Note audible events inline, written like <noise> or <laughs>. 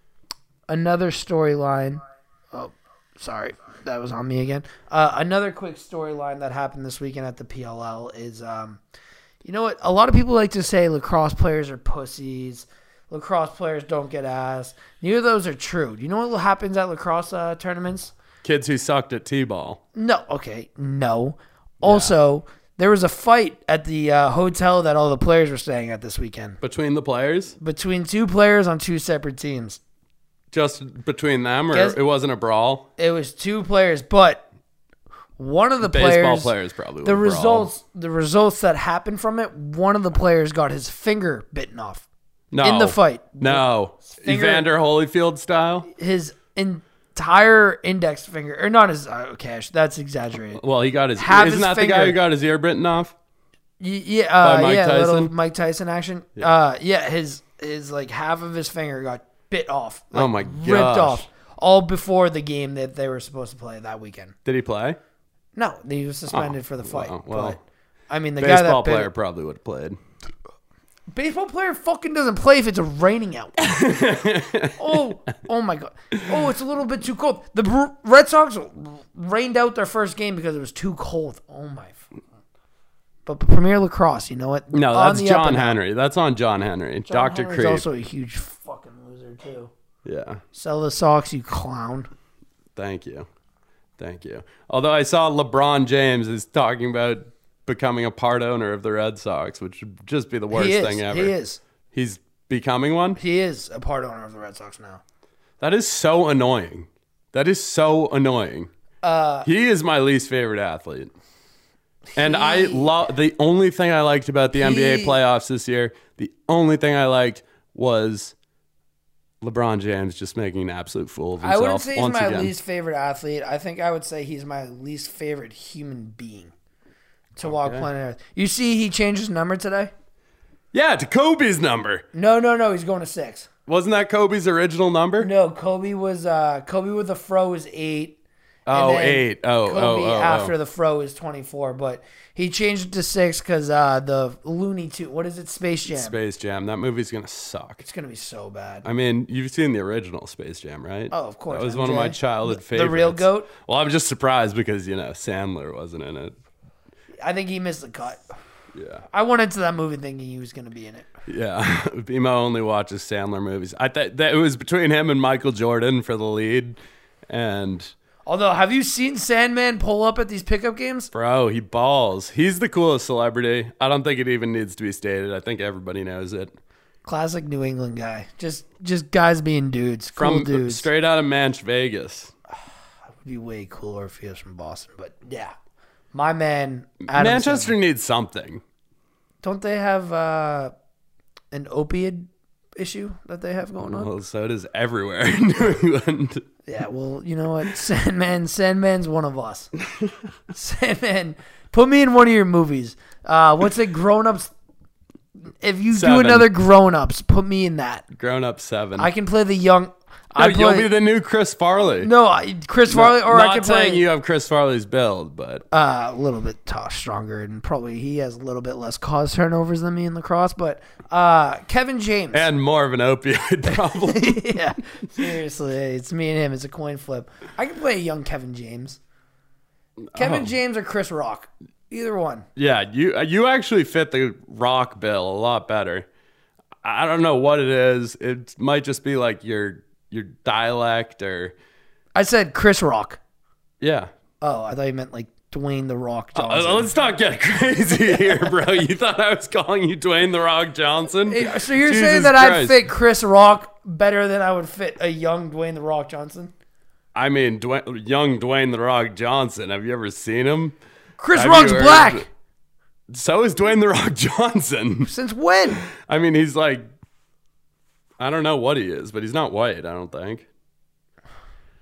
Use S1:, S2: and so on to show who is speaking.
S1: another storyline. Oh, sorry, that was on me again. Uh, another quick storyline that happened this weekend at the PLL is, um, you know what? A lot of people like to say lacrosse players are pussies. Lacrosse players don't get ass. Neither of those are true. Do you know what happens at lacrosse uh, tournaments?
S2: Kids who sucked at t-ball.
S1: No. Okay. No. Also, there was a fight at the uh, hotel that all the players were staying at this weekend
S2: Between the players?
S1: between two players on two separate teams.
S2: Just between them or
S1: Guess-
S2: it wasn't a brawl?
S1: It was two players, but one of the
S2: Baseball
S1: players,
S2: players probably.
S1: the
S2: would brawl.
S1: results, the results that happened from it, one of the players got his finger bitten off.
S2: no.
S1: in the fight.
S2: No.
S1: Finger-
S2: Evander Holyfield style?
S1: His entire index finger, or not his uh, cash. That's exaggerated.
S2: Well, he got his.
S1: Half
S2: isn't
S1: his
S2: that the guy who
S1: finger.
S2: got his ear bitten off?
S1: Y- Yeah, uh,
S2: By Mike
S1: yeah, little
S2: Tyson?
S1: Mike Tyson action. Yeah. Uh, yeah, his his like half of his finger got bit off. Like,
S2: Oh my gosh.
S1: ripped off. All before the game that they were supposed to play that weekend.
S2: Did he play?
S1: No, he was suspended for the fight.
S2: well, Oh, well.
S1: but I mean, the guy
S2: Baseball
S1: that bit-
S2: player probably would have played.
S1: baseball player fucking doesn't play if it's raining
S2: <laughs>
S1: out. oh, oh my god. Oh, it's a little bit too cold. The Bru- Red Sox rained out their first game because it was too cold. Oh my. f- But Premier Lacrosse, you know what?
S2: No,
S1: On
S2: that's
S1: the up
S2: John
S1: and up.
S2: Henry. That's on John Henry.
S1: Tom
S2: Doctor
S1: Henry's
S2: Creep.
S1: also a huge fucking loser too.
S2: yeah.
S1: Sell the socks, you clown.
S2: Thank you. Thank you. Although I saw LeBron James is talking about becoming a part owner of the Red Sox, which would just be the worst
S1: he is.
S2: thing ever.
S1: He is.
S2: He's becoming one?
S1: He is a part owner of the Red Sox now.
S2: That is so annoying. That is so annoying.
S1: Uh,
S2: he is my least favorite athlete. And I love the only thing I liked about the NBA
S1: He-
S2: playoffs this year, the only thing I liked was LeBron James just making an absolute fool of
S1: I
S2: himself
S1: wouldn't say he's
S2: once
S1: my
S2: again.
S1: least favorite athlete. I think I would say he's my least favorite human being to walk planet Earth. You see, he changed his number today.
S2: yeah, to Kobe's number.
S1: No, no, no. He's going to six.
S2: Wasn't that Kobe's original number?
S1: No, Kobe was uh Kobe with the fro was eight.
S2: Oh,
S1: and then
S2: eight. Oh,
S1: Kobe
S2: oh, oh, oh.
S1: after the fro is twenty four, but he changed it to six because uh the Looney Tune. What is it? Space Jam.
S2: Space Jam. That movie's gonna suck.
S1: It's gonna be so bad.
S2: I mean, you've seen the original Space Jam, right?
S1: Oh, of course,
S2: That was one of
S1: MJ.
S2: my childhood
S1: The-
S2: favorites.
S1: the real goat?
S2: Well, I'm just surprised because you know Sandler wasn't in it.
S1: I think he missed the cut.
S2: Yeah,
S1: I went into that movie thinking he was gonna be in it.
S2: yeah. <laughs> Bimo only watches Sandler movies. I thought that it was between him and Michael Jordan for the lead, and
S1: Although, have you seen Sandman pull up at these pickup games?
S2: bro, he balls. He's the coolest celebrity. I don't think it even needs to be stated. I think everybody knows it.
S1: Classic New England guy. Just just guys being dudes. Cool
S2: From
S1: dudes.
S2: straight out of Manch, Vegas.
S1: Would be way cooler if he was from Boston, but yeah. My man Adam
S2: Manchester needs something.
S1: Don't they have uh, an opiate issue that they have going on?
S2: Well, so does everywhere <laughs> in New England.
S1: Yeah, well, you know what? <laughs> Sandman, Sandman's one of us. <laughs> Sandman, put me in one of your movies. Uh, what's it, Grown Ups? If you
S2: Seven.
S1: do another Grown Ups, put me in that.
S2: Grown up seven.
S1: I can play the young.
S2: No,
S1: I play,
S2: you'll be the new Chris Farley.
S1: no, I, Chris Farley, or
S2: Not
S1: I can
S2: saying
S1: play
S2: you have Chris Farley's build, but
S1: uh, a little bit tough, stronger, and probably he has a little bit less cause turnovers than me in lacrosse. But uh, Kevin James,
S2: and more of an opioid <laughs> problem.
S1: <laughs> yeah, seriously, it's me and him. It's a coin flip. I can play a young Kevin James,
S2: Oh.
S1: Kevin James or Chris Rock, either one.
S2: yeah, you uh, you actually fit the rock bill a lot better. I don't know what it is. It might just be like your your dialect or
S1: I said Chris Rock.
S2: yeah.
S1: Oh, I thought you meant like Dwayne the Rock
S2: Uh,
S1: Johnson.
S2: Let's not get <laughs> crazy here, bro. You thought I was calling you Dwayne the Rock Johnson?
S1: Hey, so you're
S2: Jesus
S1: saying that I'd
S2: Christ.
S1: fit Chris Rock better than I would fit a young Dwayne the Rock Johnson?
S2: I mean, Dwayne, young Dwayne the Rock Johnson. Have you ever seen him?
S1: Chris
S2: Have you
S1: Rock's
S2: heard-
S1: black.
S2: So is Dwayne the Rock Johnson. <laughs>
S1: Since when?
S2: I mean, he's like, I don't know what he is, but he's not white. I don't think.